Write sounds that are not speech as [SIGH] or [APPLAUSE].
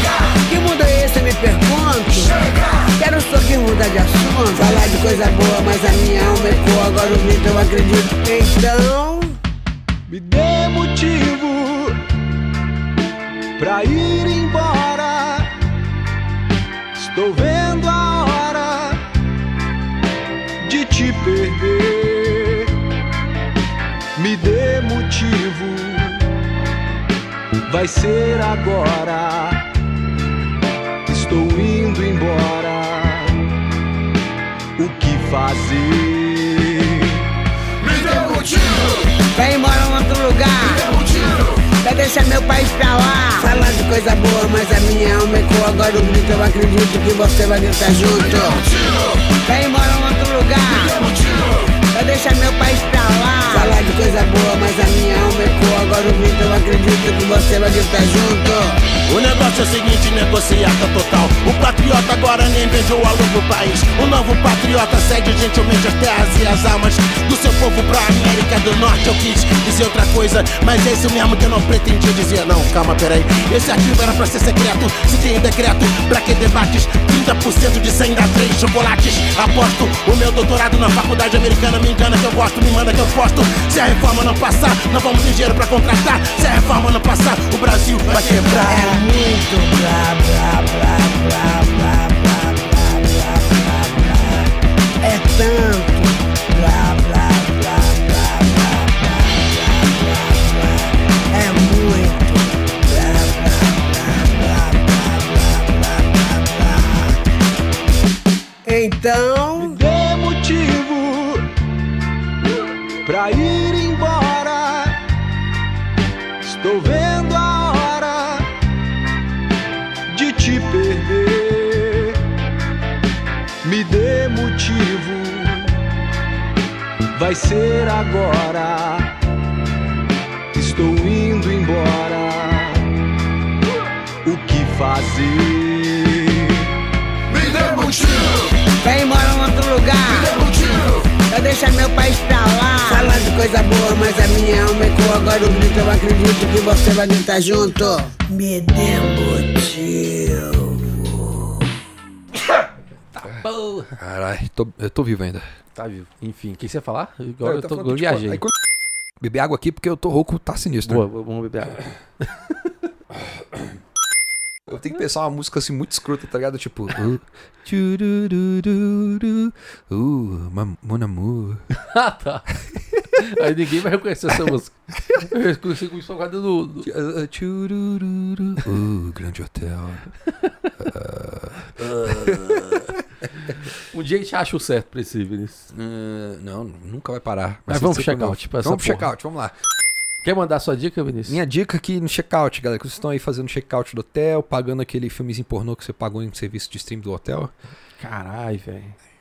Que mundo é esse, eu me pergunto? Quero sorrir, mudar de assunto, falar de coisa boa, mas a minha alma ecoa agora o grito, eu acredito. Então... Me dê motivo pra ir embora. Estou vendo a hora de te perder. Me dê motivo, vai ser agora. Estou indo embora. O que fazer? Pra ir embora em outro lugar. Pra deixa Tá meu país pra lá. Fala de coisa boa, mas a minha alma ecoa. Agora o grito, eu acredito que você vai gritar junto. Vai embora a um outro lugar. Eu deixa meu país pra lá. Fala de coisa boa, mas a minha alma ecoa. Agora o grito, eu acredito que você vai gritar junto. O negócio é o seguinte, negociata total. O patriota agora nem beijou o alô do país. O novo patriota cede gentilmente as terras e as almas do seu povo pra América do Norte. Eu quis dizer outra coisa, mas é isso mesmo que eu não pretendia dizer. Não, calma, peraí. Esse arquivo era pra ser secreto. Se tem decreto, pra que debates? 30% de 100 dá 3 chocolates. Aposto o meu doutorado na faculdade americana. Me engana que eu gosto, me manda que eu posto. Se a reforma não passar, não vamos ter dinheiro pra contratar. Se a reforma não passar, o Brasil vai quebrar. É muito blá blá blá blá blá blá blá blá blá blá. É tanto blá blá blá blá blá blá blá blá blá. É muito blá blá blá blá blá blá blá blá. Então. Me dê motivo pra ir embora. Estou vendo a hora de te perder. Me dê motivo, vai ser agora. Estou indo embora. O que fazer? Me dê motivo, Vai embora a um outro lugar. motivo, Eu deixo meu país pra lá. Fala de coisa boa, mas a minha alma ecoa. Agora o grito, eu acredito que você vai gritar junto. Me dê um motivo. Caralho, tô- eu tô vivo ainda. Tá vivo. Enfim, o que você ia falar? Agora eu, tá tô, eu viajei. Aí quando- Beber água aqui porque eu tô rouco, tá sinistro. Boa, vamos beber água. Eu tenho que pensar uma música assim muito escrota, tá ligado? [LAUGHS] Tipo. Uh, uh, ma- mon [LAUGHS] amour. [LAUGHS] Ah, tá. Aí ninguém vai reconhecer essa música. Eu reconheci com isso por causa do, do- Uh, tchurururu, uh, grande hotel. Um dia a gente acha o certo pra esse Vinícius. Uh, não, nunca vai parar. Vai Mas vamos ser sempre pro check-out, novo. pra essa Vamos pro porra. check-out, vamos lá. Quer mandar sua dica, Vinícius? Minha dica aqui no check-out, galera, que vocês estão aí fazendo check-out do hotel, pagando aquele filmezinho pornô que você pagou em serviço de stream do hotel. Caralho, velho.